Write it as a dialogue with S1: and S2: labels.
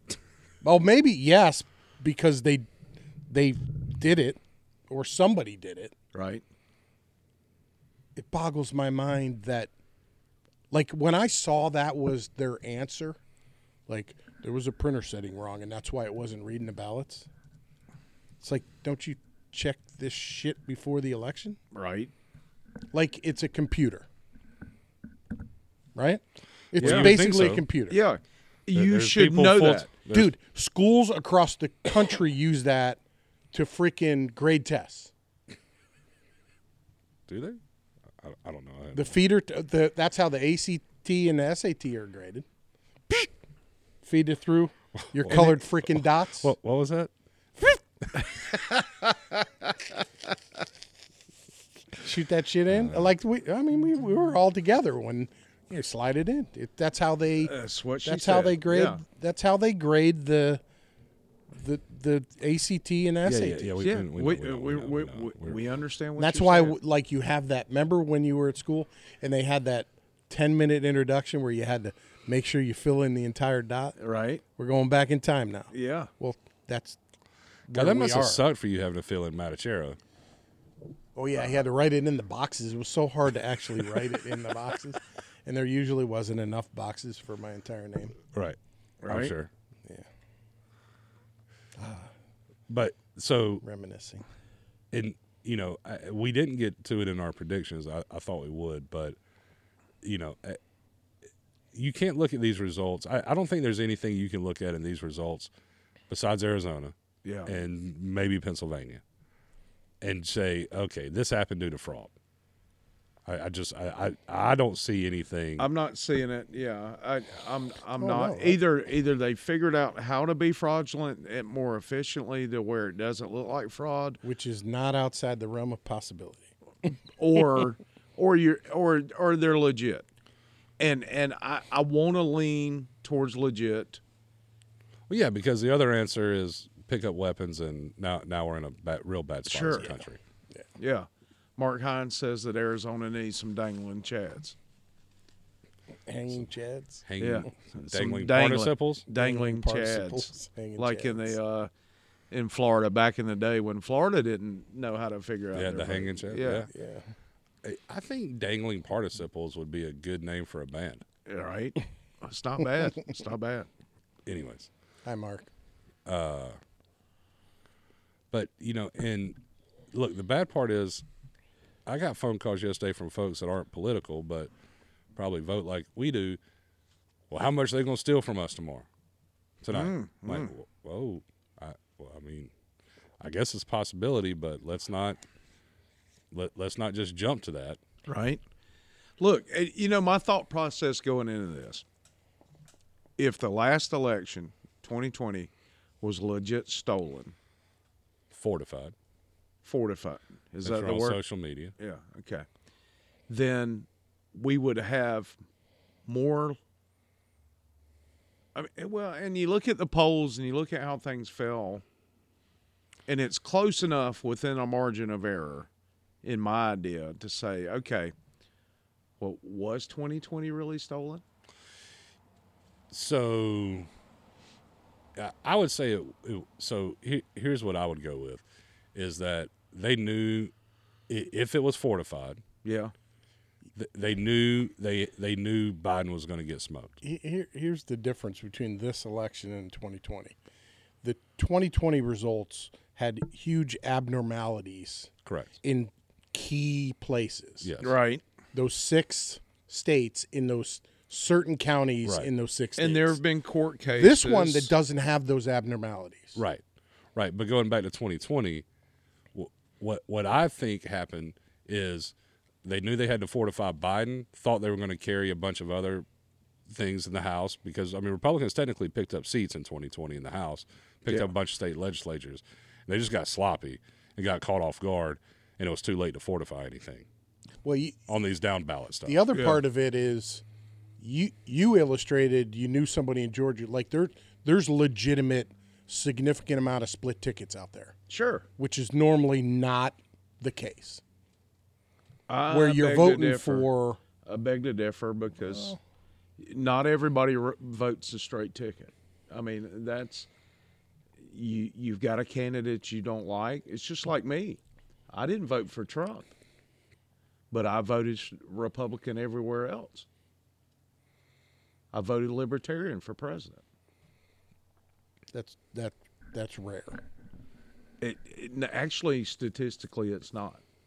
S1: Oh, maybe yes, because they they did it or somebody did it.
S2: Right.
S1: it boggles my mind that like when I saw that was their answer, like there was a printer setting wrong and that's why it wasn't reading the ballots. It's like, don't you check this shit before the election?
S2: Right.
S1: Like it's a computer. Right? It's
S3: you would think
S1: basically
S3: so.
S1: a computer.
S2: Yeah. You
S3: there's
S2: should
S3: people
S2: know
S3: full-
S2: that.
S3: there's-
S1: Dude, schools across the country use that to freaking grade tests.
S3: do they? I, I don't know. I
S1: The feeder, t- the that's how the ACT and the SAT are graded. Feed it through your colored freaking dots.
S3: what, what was that?
S1: shoot that shit
S3: uh,
S1: in. like we, I mean, we, we were all together when you slide it in. It, that's how they.
S2: That's what she
S1: that's how
S2: said.
S1: they grade.
S2: Yeah.
S1: That's how they grade the the the ACT and SAT.
S3: yeah, yeah. We,
S2: yeah,
S3: we, we,
S2: we, uh,
S3: know,
S2: we,
S3: we, know,
S2: we,
S3: we know.
S2: we,
S3: We're-
S2: we understand what
S1: That's
S2: you're
S1: why,
S2: saying.
S1: w- like, you have that. Remember when you were at school and they had that ten-minute introduction where you had to make sure you fill in the entire dot.
S2: right?
S1: We're going back in time now.
S2: Yeah.
S1: Well, that's.
S3: God,
S1: where
S3: that
S1: we
S3: must have
S1: are.
S3: sucked for you having to fill in Matachero.
S1: Oh yeah, he had to write it in the boxes. It was so hard to actually write it in the boxes, and there usually wasn't enough boxes for my entire name.
S3: Right. I'm
S2: Right. Ah.
S3: sure.
S1: Yeah,
S3: But so
S1: reminiscing.
S3: and you know I, we didn't get to it in our predictions I, I thought we would but you know I, you can't look at these results I, I don't think there's anything you can look at in these results besides arizona
S2: Yeah.
S3: and maybe pennsylvania and say okay this happened due to fraud i, I just I, I i don't see anything
S2: I'm not seeing it. Yeah, I, I'm. I'm
S1: Oh,
S2: not
S1: no.
S2: either. Either they figured out how to be fraudulent and more efficiently to where it doesn't look like fraud,
S1: which is not outside the realm of possibility.
S2: or, or you're, or, or they're legit. And and I, I want to lean towards legit.
S3: well, yeah because the other answer is pick up weapons and now now we're in a bad, real bad spot as
S2: Sure.
S3: a country
S2: Yeah. Mark Hines says that Arizona needs some dangling chads.
S1: Hanging chads.
S3: hanging
S2: Yeah. Some
S3: dangling
S2: dangling.
S3: participles
S2: Dangling chads.
S1: participles, hanging
S2: Like in
S1: chads.
S2: the uh, in Florida back in the day when Florida didn't know how to figure out
S3: Yeah,
S2: their
S3: the
S2: vote.
S3: hanging chad.
S2: Yeah.
S3: Yeah. I think dangling participles would be a good name for a band.
S2: All right. It's not bad. It's not bad.
S3: Anyways,
S1: Hi, Mark.
S3: but you know, and look, the bad part is, I got phone calls yesterday from folks that aren't political, but probably vote like we do. Well, how much are they gonna steal from us tomorrow, tonight?
S2: Hmm,
S3: I'm like, whoa, I, well, I mean, I guess it's a possibility, but let's not let let's not just jump to that.
S2: right? Look, eh, you know, my thought process going into this if the last election, 2020, was legit stolen,
S3: Fortified.
S2: fortified, is
S3: If
S2: that
S3: you're
S2: the
S3: on
S2: word?
S3: social media?
S2: Yeah, okay. Then we would have more. I mean, eh, well, and you look at the polls and you look at how things fell, and it's close enough within a margin of error, in my idea, to say, okay, well, was 2020 really stolen?
S3: So, I- I would say it. it so he, here's what I would go with: is that they knew i- if it was fortified,
S2: Yeah.
S3: th- they knew they they knew Biden was going to get smoked.
S1: He- Here, here's the difference between this election and 2020. The 2020 results had huge abnormalities
S3: Correct.
S1: in key places.
S3: Yes.
S2: Right.
S1: Those six states in those certain counties
S3: Right.
S1: in those six states.
S2: And there have been court cases.
S1: this one that doesn't have those abnormalities.
S3: Right. Right. But going back to 2020, wh- what what I think happened is they knew they had to fortify Biden. Thought they were going to carry a bunch of other things in the House because I mean Republicans technically picked up seats in 2020 in the House, picked up a bunch of state legislatures. They just got sloppy and got caught off guard, and it was too late to fortify anything
S1: Well, you,
S3: on these down ballot stuff.
S1: The other part of it is you you illustrated you knew somebody in Georgia. Like there there's legitimate significant amount of split tickets out there,
S2: Sure.
S1: which is normally not the case.
S2: I
S1: Where you're
S2: beg to
S1: voting
S2: differ.
S1: for
S2: I beg to differ because not everybody r- votes a straight ticket. I mean, that's you. You've got a candidate you don't like. It's just like me. I didn't vote for Trump, but I voted s- Republican everywhere else. I voted Libertarian for president.
S1: that's that that's rare.
S2: It, it n- actually statistically, it's not.